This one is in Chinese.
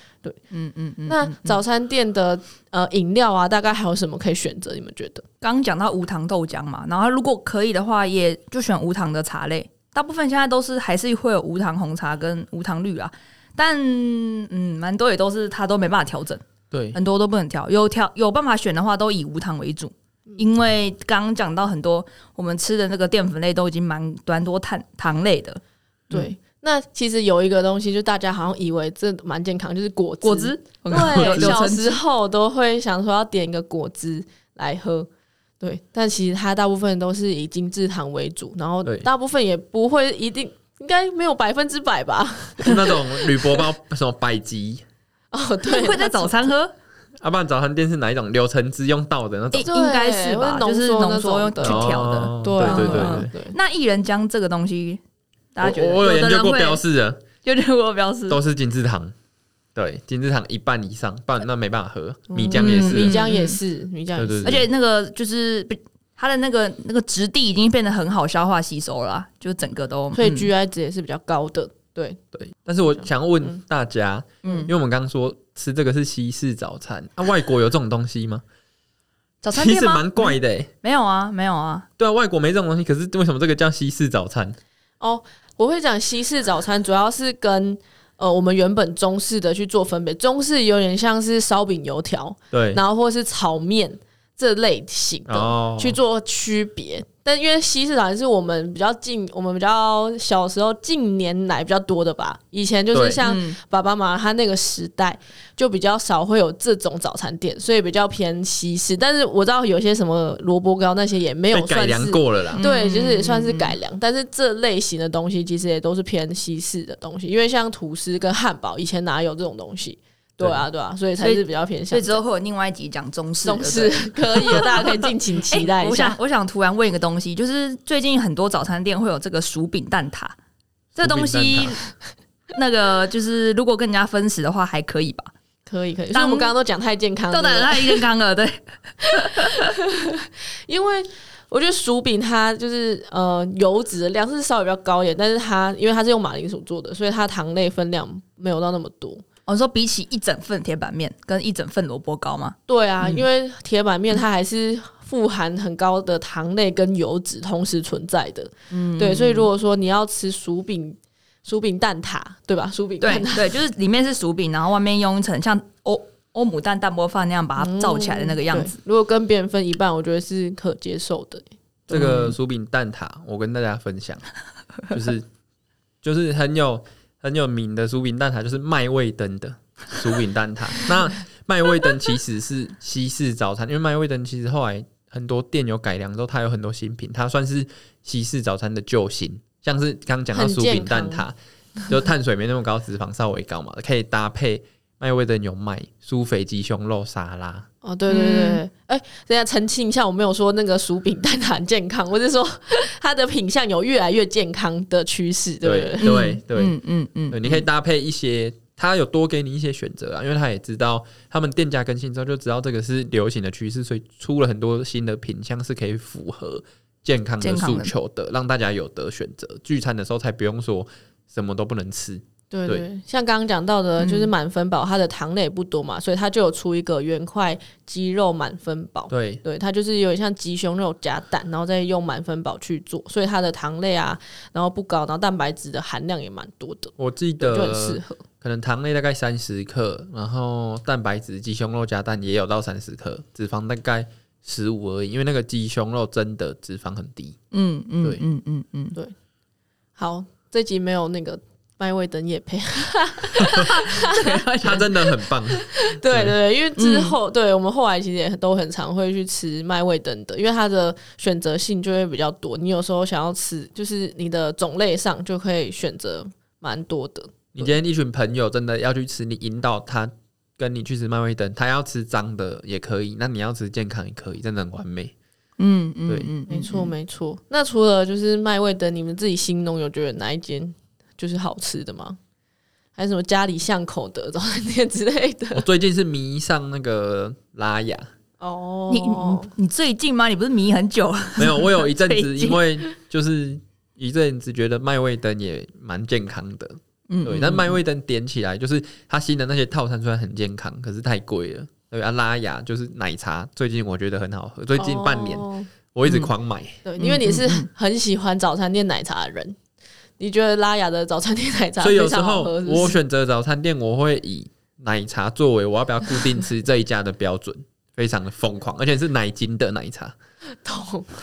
嗯嗯嗯。那早餐店的呃饮料啊，大概还有什么可以选择？你们觉得？刚刚讲到无糖豆浆嘛，然后如果可以的话，也就选无糖的茶类。大部分现在都是还是会有无糖红茶跟无糖绿啦，但嗯，蛮多也都是它都没办法调整，对很多都不能调。有调有办法选的话，都以无糖为主，嗯因为刚刚讲到很多我们吃的那个淀粉类都已经蛮蛮多碳糖类的，对，那其实有一个东西，就大家好像以为这蛮健康，就是果果汁。 对，柳小橙时汁候都会想说要点一个果汁来喝。对，但其实它大部分都是以精制糖为主，然后对大部分也不会一定，应该没有百分之百吧？就那种铝箔包什么百吉，哦，对，会在早餐喝，啊，不然早餐店是哪一种？柳橙汁用倒的那种应应该是吧，会浓就缩是浓缩那用种去的调的。哦对啊对对对对对，那薏仁浆这个东西，大家觉对，得我我有研的究人过会 嗯标示的，有点过标示，都是金字糖，对，金字糖一半以上，不然那没办法喝。米浆也嗯米是，浆也是，米浆也对对是，对，而且那个就是不它的那个那个质地已经变得很好消化吸收了啊、就整个都所以嗯 GI 值也是比较高的。对，对，但是我想问大家，嗯因为我们刚刚说吃这个是西式早餐，啊，外国有这种东西吗？早餐其店实吗蛮？怪的、欸，没有啊，没有啊，对啊，外国没这种东西，可是为什么这个叫西式早餐？哦，我会讲西式早餐，主要是跟呃我们原本中式的去做分别。中式有点像是烧饼、油条，对，然后或是炒面这类型的、哦去做区别。但因为西式早餐是我们比较近，我们比较小时候近年来比较多的吧。以前就是对像嗯爸爸妈妈他那个时代，就比较少会有这种早餐店，所以比较偏西式。但是我知道有些什么萝卜糕那些也没被有改算良是嗯过了啦。对，就是也算是嗯改良，但是这类型的东西其实也都是偏西式的东西，因为像吐司跟汉堡以前哪有这种东西？对啊，对啊，所以才所以是比较偏所向以之后会有另外一集讲中式的。中对式不对， 可以的，大家可以尽情期待哎一我下想，。我想突然问一个东西，就是最近很多早餐店会有这个薯饼蛋挞，这东薯西嗯饼蛋那个就是如果跟人家分食的话还可以吧？可以可以，但当我们刚刚都讲太健康了，豆对不奶对太健康了，对，因为我觉得薯饼它就是呃油脂的量是稍微比较高一点，但是它因为它是用马铃薯做的，所以它糖类分量没有到那么多。 我说比起一整份铁板面跟一整份萝卜糕吗？对啊，因为铁板面它还是富含很高的糖类跟油脂同时存在的，嗯，对，所以如果说你要吃薯饼、薯饼蛋挞，对吧？薯饼对 蛋挞，对，就是里面是薯饼，然后外面用一层像欧欧姆蛋蛋包饭那样把它罩起来的那个样子。对如果跟别人分一半，我觉得是可接受的。这个薯饼蛋挞，我跟大家分 享，就是就是很有很有名的薯饼蛋挞，就是麦味登的薯饼蛋 挞。那麦味登其实是西式早餐，因为麦味登其实后来很多店有改良之后，它有很多新品，它算是西式早餐的救星。像是刚刚讲到很薯健饼蛋挞，就碳水没那么高，脂肪稍微高嘛，可以搭配麦味登有卖酥肥鸡胸肉沙拉。哦，对对对，对哎、等一下澄清一下，我没有说那个薯饼蛋挞很健康，我 是说它的品相有越来越健康的趋势，对不嗯对对？对对，嗯嗯嗯对，你可以搭配一些，他有多给你一些选择啊，因为他也知道他们店家更新之后就知道这个是流行的趋势，所以出了很多新的品相是可以符合健康的健康诉的求的，让大家有得选择。聚餐的时候才不用说什么都不能吃，对对对，像刚刚讲到的，就是满分堡，它的糖类也不多嘛，所以它就有出一个原块鸡肉满分堡。对对，它就是有点像鸡胸肉加蛋，然后再用满分堡去做，所以它的糖类啊，然后不高，然后蛋白质的含量也蛮多的，我记就很适得合。可能糖类大概三十克，然后蛋白质鸡胸肉加蛋也有到三十克，脂肪大概十五而已，因为那个鸡胸肉真的脂肪很低。嗯嗯对嗯嗯嗯，好，这集没有那个麦味登夜配，它真的很棒，对对对，因为之后、对我们后来其实也都很常会去吃麦味登的，因为它的选择性就会比较多，你有时候想要吃，就是你的种类上就可以选择蛮多的。你今天一群朋友真的要去吃，你引导他跟你去吃麦味登，他要吃脏的也可以，那你要吃健康也可以，真的很完美。嗯嗯对嗯，没错，没错。那除了就是麦味登，你们自己心中有觉得哪一间就是好吃的吗？还有什么家里巷口的早餐店之类我 的？最近是迷上那个拉雅，哦，你你你最近吗？你不是迷很久了？没有，我有一阵子 最近因为就是一阵子觉得麦味登也蛮健康的，嗯对，但麦味登点起来就是它新的那些套餐虽然很健康，可是太贵了。对啊，拉雅就是奶茶，最近我觉得很好喝，最近半年嗯哦我一嗯直狂买。对，因为你是很喜欢早餐店奶茶的人，你觉得拉雅的早餐店奶茶所以有非时常好候喝，是不我是？选择早餐店，我会以奶茶作为我要不要固定吃这一家的标准，非常的疯狂，而且是奶精的奶茶。 懂，